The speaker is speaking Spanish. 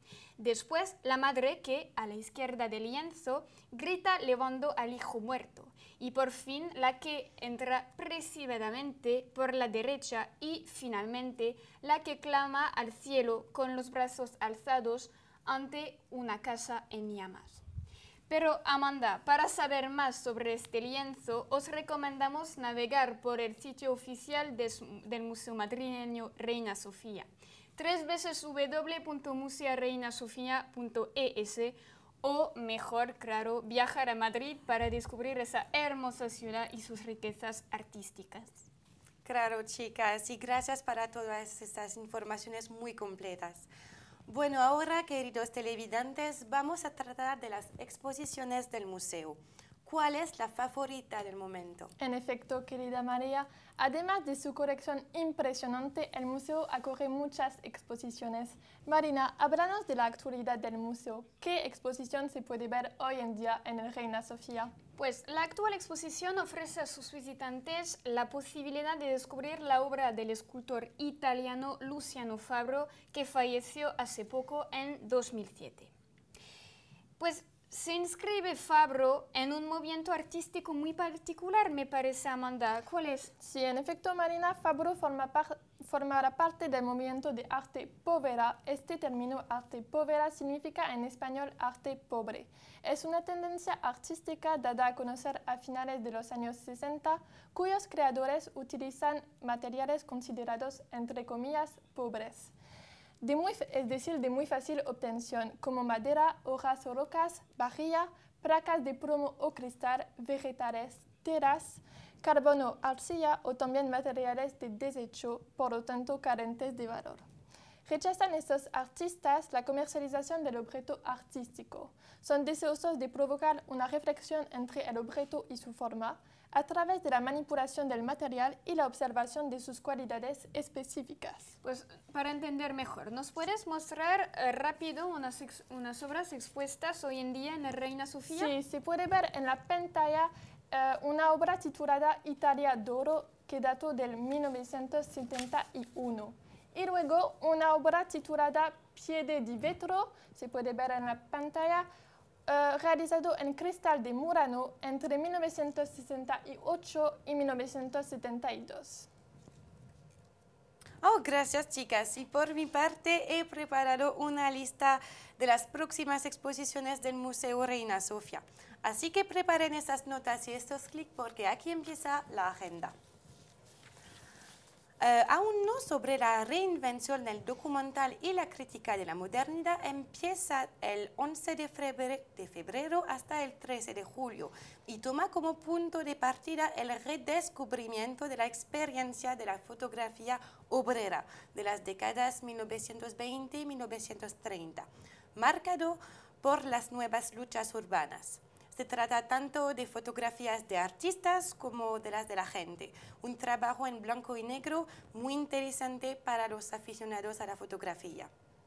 Después, la madre que, a la izquierda del lienzo, grita levando al hijo muerto. Y por fin, la que entra precipitadamente por la derecha y, finalmente, la que clama al cielo con los brazos alzados ante una casa en llamas. Pero Amanda, para saber más sobre este lienzo, os recomendamos navegar por el sitio oficial del Museo Madrileño Reina Sofía tres veces www.museareinasofia.es o mejor, claro, viajar a Madrid para descubrir esa hermosa ciudad y sus riquezas artísticas. Claro, chicas, y gracias para todas estas informaciones muy completas. Bueno, ahora, queridos televidentes, vamos a tratar de las exposiciones del museo. ¿Cuál es la favorita del momento? En efecto, querida María, además de su colección impresionante, el museo acoge muchas exposiciones. Marina, háblanos de la actualidad del museo. ¿Qué exposición se puede ver hoy en día en el Reina Sofía? Pues la actual exposición ofrece a sus visitantes la posibilidad de descubrir la obra del escultor italiano Luciano Fabro, que falleció hace poco en 2007. Pues se inscribe Fabro en un movimiento artístico muy particular, me parece, Amanda. ¿Cuál es? Sí, en efecto, Marina, Fabro forma formará parte del movimiento de arte povera. Este término arte povera significa en español arte pobre. Es una tendencia artística dada a conocer a finales de los años 60, cuyos creadores utilizan materiales considerados, entre comillas, pobres es decir, de muy fácil obtención, como madera, hojas o rocas, vajilla, placas de plomo o cristal, vegetales, teras, carbono, arcilla o también materiales de desecho, por lo tanto carentes de valor. Rechazan estos artistas la comercialización del objeto artístico. Son deseosos de provocar una reflexión entre el objeto y su forma, a través de la manipulación del material y la observación de sus cualidades específicas. Pues para entender mejor, ¿nos puedes mostrar eh, rápido unas, unas, obras expuestas hoy en día en la Reina Sofía? Sí, se puede ver en la pantalla eh, una obra titulada Italia d'Oro que dató del 1971. Y luego una obra titulada Piede di Vetro, se puede ver en la pantalla, eh, realizado en cristal de Murano entre 1968 y 1972. Oh, gracias chicas. Y por mi parte he preparado una lista de las próximas exposiciones del Museo Reina Sofía. Así que preparen esas notas y estos clics porque aquí empieza la agenda. Eh, aún no sobre la reinvención del documental y la crítica de la modernidad empieza el 11 de de febrero, hasta el 13 de julio y toma como punto de partida el redescubrimiento de la experiencia de la fotografía obrera de las décadas 1920 y 1930, marcado por las nuevas luchas urbanas. Se trata tanto de fotografías de artistas como de las de la gente. Un trabajo en blanco y negro muy interesante para los aficionados a la fotografía.